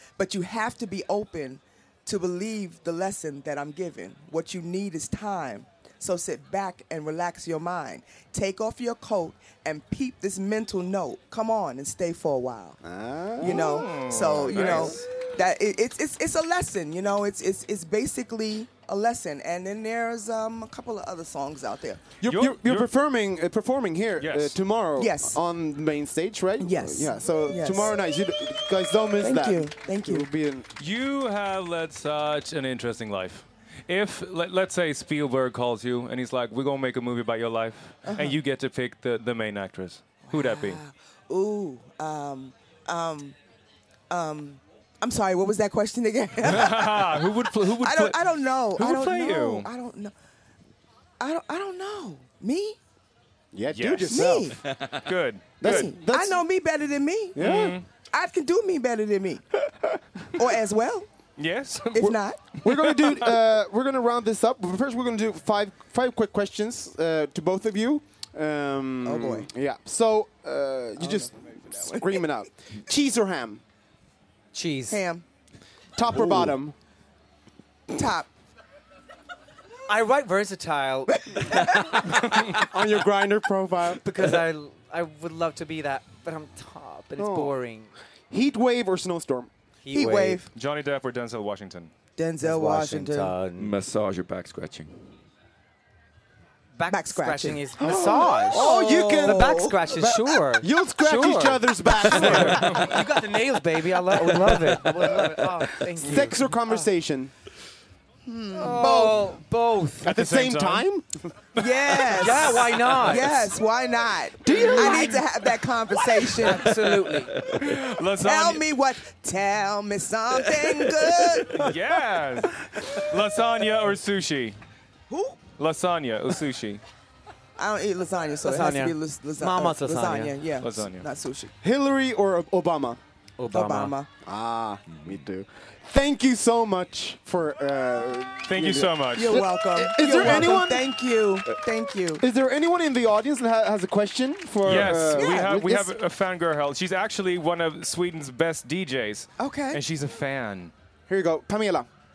But you have to be open to believe the lesson that I'm giving. What you need is time. So sit back and relax your mind. Take off your coat and peep this mental note. Come on and stay for a while. You know. So you know ah, that it, it's it's it's a lesson. You know, it's it's it's basically a lesson. And then there's um, a couple of other songs out there. You're, You're- you're, you're you're- performing uh, performing here Yes. uh, tomorrow Yes. on the main stage, right? Yes. Yeah. So Yes. tomorrow night, you d- guys don't miss Thank that. you. Thank you. It will be in, You have led such an interesting life. If let, let's say Spielberg calls you and he's like, "We're gonna make a movie about your life," Uh-huh. and you get to pick the, the main actress, who'd that be? Ooh, um, um, um, I'm sorry. What was that question again? Who would pl- who would I don't. I don't know. Who I would don't play know. you? I don't know. I don't. I don't know. Me? yeah, do Yes. it yourself. Me? Good. That's- Good. I know me better than me. Yeah. I can do me better than me, or as well. Yes. If not, We're gonna do. Uh, we're gonna round this up. But First, we're gonna do five five quick questions uh, to both of you. Um, Oh, boy. Yeah. So uh, you just screaming out. Cheese or ham? Cheese. ham, Top or bottom? top. I write versatile On your Grindr profile. because I I would love to be that, but I'm top and it's Oh. boring. Heat wave or snowstorm? Heat wave. Johnny Depp or Denzel Washington? Denzel Washington. Massage or back scratching? Back, Back scratching scratching. is massage. Oh, you oh. can. The back scratches, sure. You'll scratch Sure. each other's backs there. You got the nails, baby. I lo- would love it. I would love it. Oh, thank you. Sex or oh. conversation? Oh, both. At the, same, time? Yes. Yeah, why not? Yes. Why not? Do you I need to have that conversation. Absolutely. Lasagna. Tell me what. Tell me something good. Yes. Lasagna or sushi? Who? Lasagna or sushi? I don't eat lasagna, so it has to Lasagna. be las- lasa- Mama's uh, lasagna. Yeah. Lasagna. Not sushi. Hillary or Obama? Obama. Ah, me too. Thank you so much for. Uh, Thank you so much. You're welcome. Is You're there welcome. anyone- Thank you. Thank you. is there anyone in the audience that ha- has a question for? Yes, uh, we have we yes. have a fangirl. She's actually one of Sweden's best DJs. Okay. And she's a fan. Here you go, Pamela.